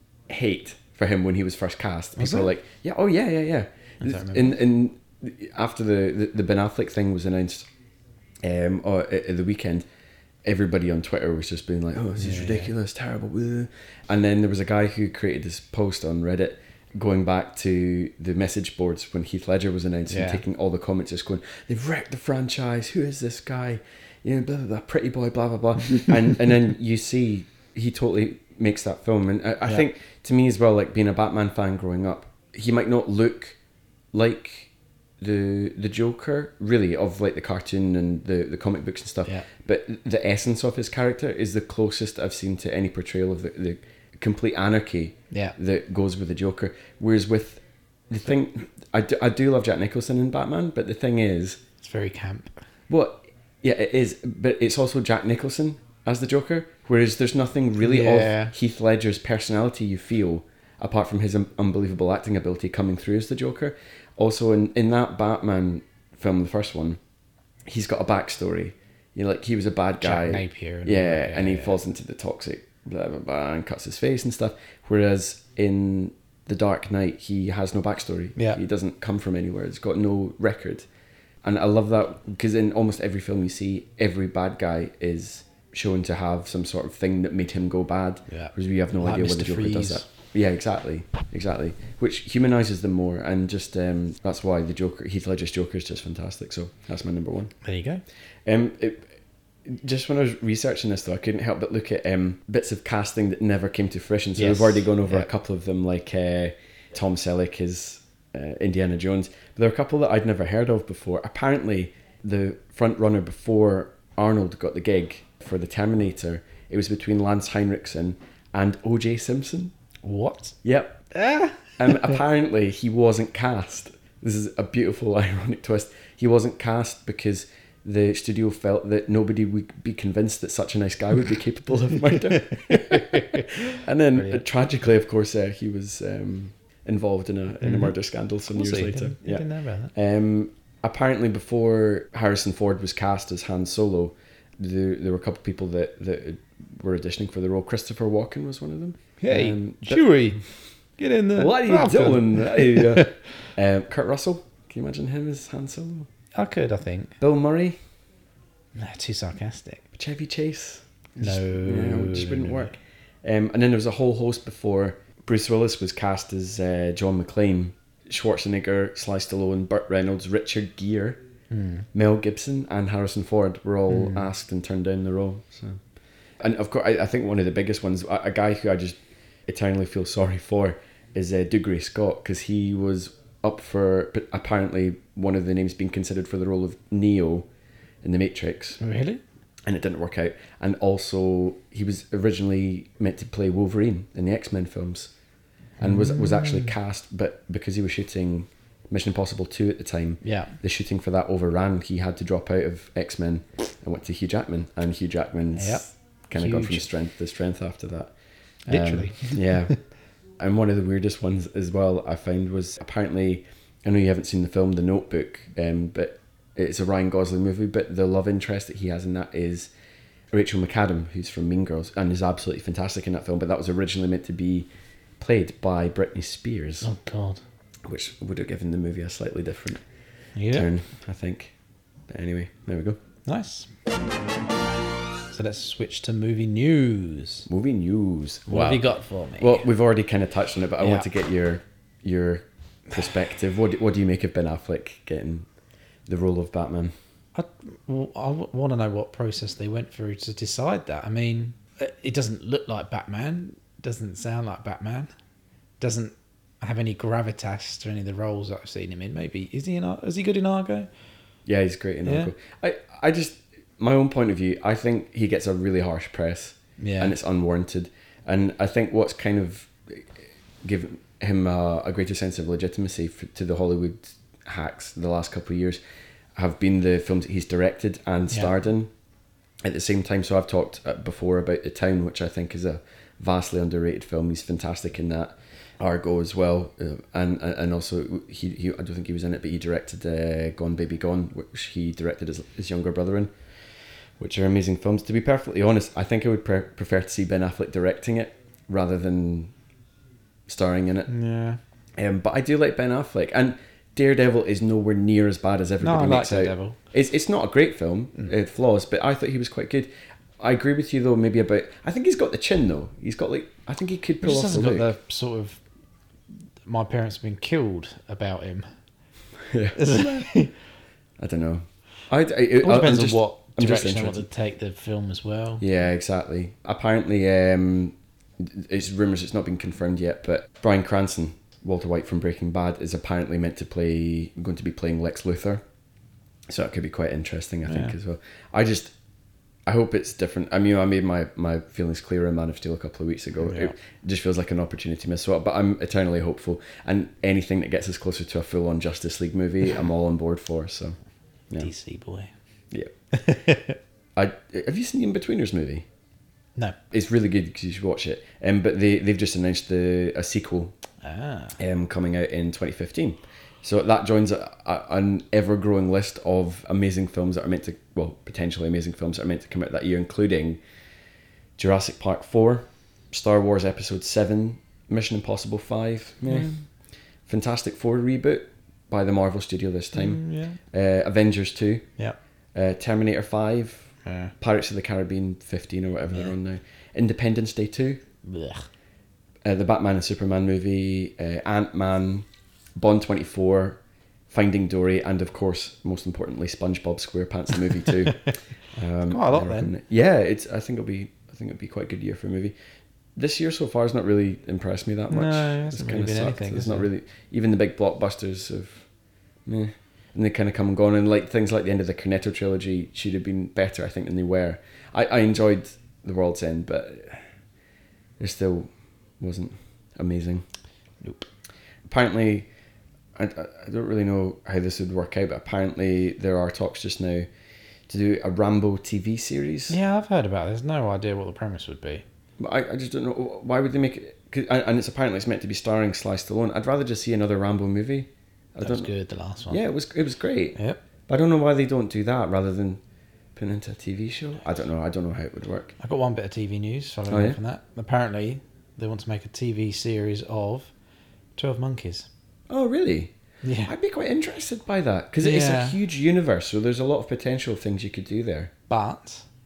hate for him when he was first cast. Was People were there? like, yeah, oh yeah, yeah, yeah. I don't remember. In in after the, the the Ben Affleck thing was announced, um, or at, at the weekend. Everybody on Twitter was just being like, "Oh, this Yeah, is yeah. ridiculous, terrible," blah. and then there was a guy who created this post on Reddit, going back to the message boards when Heath Ledger was announced Yeah. and taking all the comments, just going, "They've wrecked the franchise. Who is this guy?" You know, blah blah blah, pretty boy, blah blah blah, and and then you see he totally makes that film, and I, I Yeah. think to me as well, like being a Batman fan growing up, he might not look like the the Joker really of like the cartoon and the the comic books and stuff, Yeah. but the essence of his character is the closest I've seen to any portrayal of the, the complete anarchy Yeah. that goes with the Joker. Whereas with the thing, I do, I do love Jack Nicholson in Batman, but the thing is, It's very camp. well, yeah, it is, but it's also Jack Nicholson as the Joker. Whereas there's nothing really Yeah. of Heath Ledger's personality you feel apart from his un- unbelievable acting ability coming through as the Joker. Also, in in that Batman film, the first one, he's got a backstory. You know, like he was a bad guy. Jack Napier. And Yeah, and he yeah. falls into the toxic blah blah blah and cuts his face and stuff. Whereas in The Dark Knight, he has no backstory. Yeah. he doesn't come from anywhere. It's got no record, and I love that because in almost every film you see, every bad guy is shown to have some sort of thing that made him go bad. Yeah. whereas we have no Like idea why Mr. the Joker Freeze. does that. Yeah, exactly, exactly. Which humanizes them more, and just um, that's why the Joker, Heath Ledger's Joker, is just fantastic. So that's my number one. There you go. Um, it, just when I was researching this, though, I couldn't help but look at um, bits of casting that never came to fruition. So Yes, we've already gone over yeah. a couple of them, like uh, Tom Selleck is uh, Indiana Jones. But there are a couple that I'd never heard of before. Apparently, the front runner before Arnold got the gig for the Terminator, it was between Lance Heinrichsen and O.J. Simpson. What? Yep, Ah. um, apparently, he wasn't cast. This is a beautiful, ironic twist. He wasn't cast because the studio felt that nobody would be convinced that such a nice guy would be capable of murder. and then, uh, Brilliant. tragically, of course, uh, he was um, involved in a Mm-hmm. in a murder scandal some Was years he? later. Didn't- I didn't know about that. Um, apparently, before Harrison Ford was cast as Han Solo, there, there were a couple of people that, that were auditioning for the role. Christopher Walken was one of them. Hey, Um, but- Chewie, get in there. what are you Falcon. doing? Hey, uh, um, Kurt Russell. Can you imagine him as Han Solo? I could, I think. Bill Murray, Nah, too sarcastic. Chevy Chase. No, no, it just no, wouldn't no. work. Um, and then there was a whole host before. Bruce Willis was cast as uh, John McClane, Schwarzenegger, Sly Stallone, Burt Reynolds, Richard Gere, Hmm. Mel Gibson, and Harrison Ford were all asked and turned down the role. So, and of course, I, I think one of the biggest ones, a, a guy who I just eternally feel sorry for, is uh, Dougray Scott because he was up for p- apparently one of the names being considered for the role of Neo in The Matrix Really? and it didn't work out. And also, he was originally meant to play Wolverine in the X Men films, and was was actually cast, but because he was shooting Mission Impossible two at the time, Yeah. the shooting for that overran. He had to drop out of X Men and went to Hugh Jackman, and Hugh Jackman's Yep. kind of gone Huge. from strength to strength after that. Um, Literally. yeah. And one of the weirdest ones as well I found was apparently, I know you haven't seen the film The Notebook, um, but it's a Ryan Gosling movie, but the love interest that he has in that is Rachel McAdam, who's from Mean Girls, and is absolutely fantastic in that film, but that was originally meant to be played by Britney Spears, Oh God. which would have given the movie a slightly different Yeah. turn, I think. But anyway, there we go. Nice. So let's switch to movie news. Movie news. What have you got for me? Well, we've already kind of touched on it, but I Yeah. want to get your your perspective. What do, what do you make of Ben Affleck getting the role of Batman? I, want to know what process they went through to decide that. I mean, it- it doesn't look like Batman, doesn't sound like Batman, doesn't have any gravitas to any of the roles that I've seen him in. Maybe is he in? Ar- Is he good in Argo? Yeah, he's great in Yeah. Argo. I I just my own point of view. I think he gets a really harsh press. Yeah. and it's unwarranted. And I think what's kind of given him a, a greater sense of legitimacy for, to the Hollywood hacks the last couple of years have been the films that he's directed and Yeah. starred in. At the same time, so I've talked uh, before about The Town, which I think is a vastly underrated film. He's fantastic in that. Argo as well, uh, and and also he, he I don't think he was in it, but he directed uh, Gone Baby Gone, which he directed his, his younger brother in which are amazing films. To be perfectly honest, I think I would pre- prefer to see Ben Affleck directing it rather than starring in it. Yeah. Um, but I do like Ben Affleck, and Daredevil is nowhere near as bad as everybody I like makes out. Daredevil. Mm. It's it's not a great film, it flaws, but I thought he was quite good. I agree with you though, maybe about. I think he's got the chin though. He's got like. I think he could He pull just off the hasn't got look. the sort of my parents have been killed about him. Yeah. it I don't know. I, I, it all depends on what direction they want to take the film as well. Yeah, exactly. Apparently, um, it's rumors. It's not been confirmed yet, but Brian Cranston, Walter White from Breaking Bad, is apparently meant to play, going to be playing Lex Luthor. So that could be quite interesting, I think, Yeah. as well. I just, I hope it's different. I mean, I made my my feelings clear in Man of Steel a couple of weeks ago. Yeah. It just feels like an opportunity missed. So, but I'm eternally hopeful, and anything that gets us closer to a full on Justice League movie, I'm all on board for. So, yeah, DC boy. yeah. I have you seen the Inbetweeners movie? No. It's really good because you should watch it. Um, but they they've just announced the a sequel Ah. um, coming out in 2015. So that joins a, a, an ever growing list of amazing films that are meant to well potentially amazing films that are meant to come out that year, including Jurassic Park four, Star Wars Episode seven, Mission Impossible five, yeah. Fantastic Four reboot by the Marvel Studio this time, Mm, yeah. uh, Avengers two, Yeah. uh, Terminator five, Uh, Pirates of the Caribbean fifteen or whatever Yeah. they're on now, Independence Day two. blech. uh, the Batman and Superman movie, uh, Ant Man, Bond 24, Finding Dory, and of course, most importantly, SpongeBob SquarePants the movie too. Um, Quite a lot I then. reckon- Yeah, it's. I think it'll be. I think it'll be quite a good year for a movie. This year so far has not really impressed me that No, much. it hasn't It's really kinda been sucked. anything, It's has not it? really even the big blockbusters of, meh, and they kind of come and gone. And like things like the end of the Cornetto trilogy should have been better, I think, than they were. I, I enjoyed The World's End, but it still wasn't amazing. Nope. Apparently, I, I I don't really know how this would work out, but apparently there are talks just now to do a Rambo TV series. Yeah, I've heard about this. No idea what the premise would be. But I, I just don't know why would they make it. 'cause- and and it's apparently it's meant to be starring Sly Stallone. I'd rather just see another Rambo movie. I That don't. was good, the last one. Yeah, it was it was great. Yep. But I don't know why they don't do that rather than put it into a TV show. I don't know. I don't know how it would work. I got one bit of TV news following Oh, on yeah? from that. Apparently, they want to make a TV series of 12 Monkeys. Oh really? Yeah. I'd be quite interested by that because it's a Yeah. huge universe. So there's a lot of potential things you could do there. But,